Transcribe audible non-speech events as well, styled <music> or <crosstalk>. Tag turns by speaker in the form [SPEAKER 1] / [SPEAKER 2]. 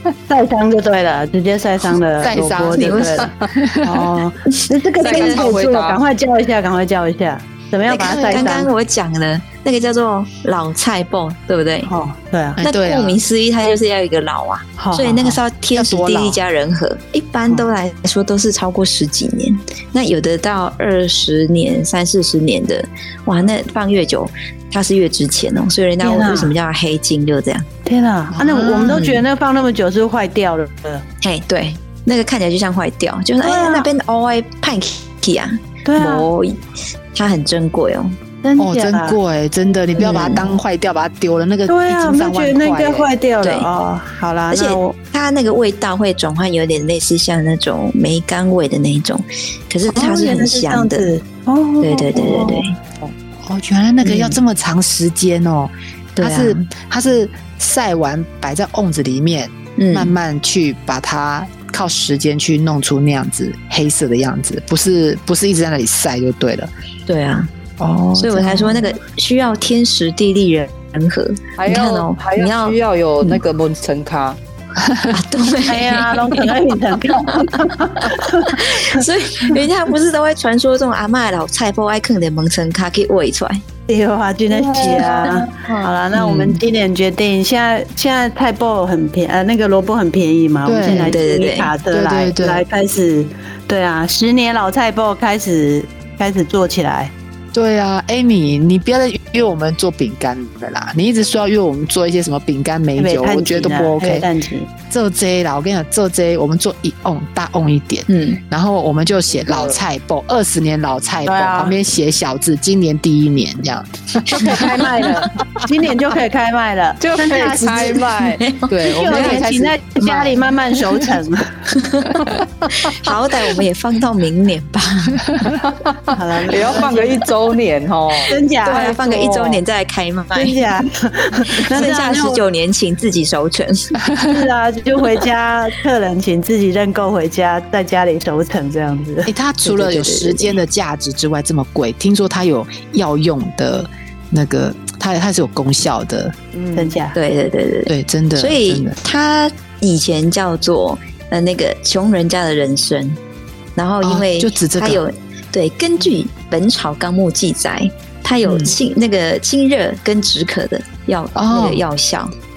[SPEAKER 1] 晒伤就对了，直接晒伤的
[SPEAKER 2] 晒
[SPEAKER 1] 萝
[SPEAKER 2] 伤
[SPEAKER 1] 卜
[SPEAKER 2] 你
[SPEAKER 1] 就
[SPEAKER 2] 为
[SPEAKER 1] 对了。哦，那这个
[SPEAKER 3] 晒
[SPEAKER 1] 真的
[SPEAKER 3] 伤
[SPEAKER 1] 可以
[SPEAKER 3] 回
[SPEAKER 1] 做，
[SPEAKER 3] 答
[SPEAKER 1] 赶快教一下，赶快教一下，怎么样把它晒
[SPEAKER 4] 刚刚
[SPEAKER 1] 伤？
[SPEAKER 4] 我讲的那个叫做老菜包，对不对？
[SPEAKER 1] 哦，对啊，哦
[SPEAKER 2] 哎
[SPEAKER 4] 那
[SPEAKER 2] 对啊
[SPEAKER 4] 顾名思义，它就是要有一个老啊，
[SPEAKER 1] 好
[SPEAKER 4] 所以那个是要天时
[SPEAKER 2] 要多
[SPEAKER 4] 地
[SPEAKER 2] 老
[SPEAKER 4] 利加人和。一般都来说都是超过十几年，那有的到二十年、三四十年的，哇，那放越久它是越值钱哦。所以人家
[SPEAKER 1] 天啊
[SPEAKER 4] 为什么叫它黑金，就是这样。
[SPEAKER 1] 天
[SPEAKER 2] 嗯
[SPEAKER 1] 啊，啊那我们都觉得那放那么久是不是坏掉了。
[SPEAKER 4] 嘿，对，那个看起来就像坏掉，就是哎
[SPEAKER 1] 对啊
[SPEAKER 4] 呀那边的 O I 派 K 啊，
[SPEAKER 1] 对啊，
[SPEAKER 4] 哦，它很珍贵哦。
[SPEAKER 1] 真
[SPEAKER 2] 哦，
[SPEAKER 1] 假
[SPEAKER 2] 真贵，真的，你不要把它当坏掉，把它丢了，那个
[SPEAKER 1] 啊对啊，
[SPEAKER 2] 已
[SPEAKER 1] 我
[SPEAKER 2] 经
[SPEAKER 1] 们
[SPEAKER 2] 上
[SPEAKER 1] 觉
[SPEAKER 2] 万
[SPEAKER 1] 得那应该
[SPEAKER 2] 块
[SPEAKER 1] 坏掉了
[SPEAKER 4] 对
[SPEAKER 1] 哦。好啦，
[SPEAKER 4] 而且
[SPEAKER 1] 那我
[SPEAKER 4] 它那个味道会转换，有点类似像那种梅干味的那一种，可是它是很香的。
[SPEAKER 1] 哦，
[SPEAKER 4] 对对对对对，
[SPEAKER 2] 哦，原来那个要这么长时间哦，
[SPEAKER 4] 对
[SPEAKER 2] 它
[SPEAKER 4] 啊
[SPEAKER 2] 是它是晒完摆在瓮子里面，慢
[SPEAKER 4] 嗯，
[SPEAKER 2] 慢去把它靠时间去弄出那样子黑色的样子，不是不是一直在那里晒就对了。
[SPEAKER 4] 对啊，
[SPEAKER 2] 哦
[SPEAKER 4] 所以我才说那个需要天时地利人和
[SPEAKER 3] 还
[SPEAKER 4] 你看
[SPEAKER 3] 要、
[SPEAKER 4] 哦
[SPEAKER 3] 还
[SPEAKER 4] 你
[SPEAKER 3] 要
[SPEAKER 4] 要
[SPEAKER 3] 需要有那个蒙层咖，
[SPEAKER 4] 啊，对，
[SPEAKER 1] 哎呀，龙井跟你成功，
[SPEAKER 4] <laughs> 所以人家不是都会传说这种阿嬷的老菜包爱啃的蒙城咖给喂出来，
[SPEAKER 1] 对啊，真的是啊。好了，那我们今年决定，现在现在菜包很便，呃，那个萝卜很便宜嘛，我
[SPEAKER 2] 对
[SPEAKER 1] 们现在
[SPEAKER 4] 对对对
[SPEAKER 1] 请卡车
[SPEAKER 2] 对对
[SPEAKER 1] 来
[SPEAKER 2] 对
[SPEAKER 1] 来开始，对啊，十年老菜包开始开始做起来。
[SPEAKER 2] 对啊，Amy，你不要再约我们做饼干的啦，你一直说要约我们做一些什么饼干美酒，
[SPEAKER 1] 探
[SPEAKER 2] 我觉得都
[SPEAKER 1] 亲啊
[SPEAKER 2] 不
[SPEAKER 1] 台北
[SPEAKER 2] OK。
[SPEAKER 1] 探亲
[SPEAKER 2] 做这啦，我跟你讲，做这我们做一 on 大 on 一点，
[SPEAKER 4] 嗯，
[SPEAKER 2] 然后我们就写老菜脯，二十年老菜脯，
[SPEAKER 1] 对啊
[SPEAKER 2] 旁边写小字，今年第一年这
[SPEAKER 4] 啊
[SPEAKER 2] 样。
[SPEAKER 1] 开卖了，今年就可以开卖了，
[SPEAKER 3] 就可以开卖，
[SPEAKER 2] 对，我
[SPEAKER 1] 就
[SPEAKER 2] 们也
[SPEAKER 1] 年
[SPEAKER 2] 开
[SPEAKER 1] 请
[SPEAKER 2] 始
[SPEAKER 1] 在家里
[SPEAKER 2] 卖。
[SPEAKER 1] 慢慢熟成。
[SPEAKER 4] 好歹我们也放到明年吧，
[SPEAKER 1] 好了，
[SPEAKER 3] 也要放个一周年哦。
[SPEAKER 1] 真假？
[SPEAKER 4] <laughs> 对啊，放啊个一周年再来开卖，
[SPEAKER 1] 真假？那这
[SPEAKER 4] 剩下
[SPEAKER 1] 样
[SPEAKER 4] 十
[SPEAKER 1] 就
[SPEAKER 4] 九年请自己熟成。
[SPEAKER 1] 是啊，就回家，客人请自己认购回家，在家里熟成这样子
[SPEAKER 2] <laughs> 哎、。它除了有时间的价值之外，这么贵，听说它有药用的那个，它它是有功效的。
[SPEAKER 1] 真
[SPEAKER 4] <laughs>
[SPEAKER 1] 假？
[SPEAKER 4] 对对对对对，啊
[SPEAKER 2] 对，真的，
[SPEAKER 4] 所
[SPEAKER 2] 真
[SPEAKER 4] 以
[SPEAKER 2] 的
[SPEAKER 4] 他以前叫做呃那个穷人家的人生，然后因为
[SPEAKER 2] 哦就指这个
[SPEAKER 4] 他有对，根据《本草纲目》记载，它有
[SPEAKER 2] 嗯
[SPEAKER 4] 清、那个清热跟止渴的药、
[SPEAKER 2] 哦
[SPEAKER 4] 那个药效，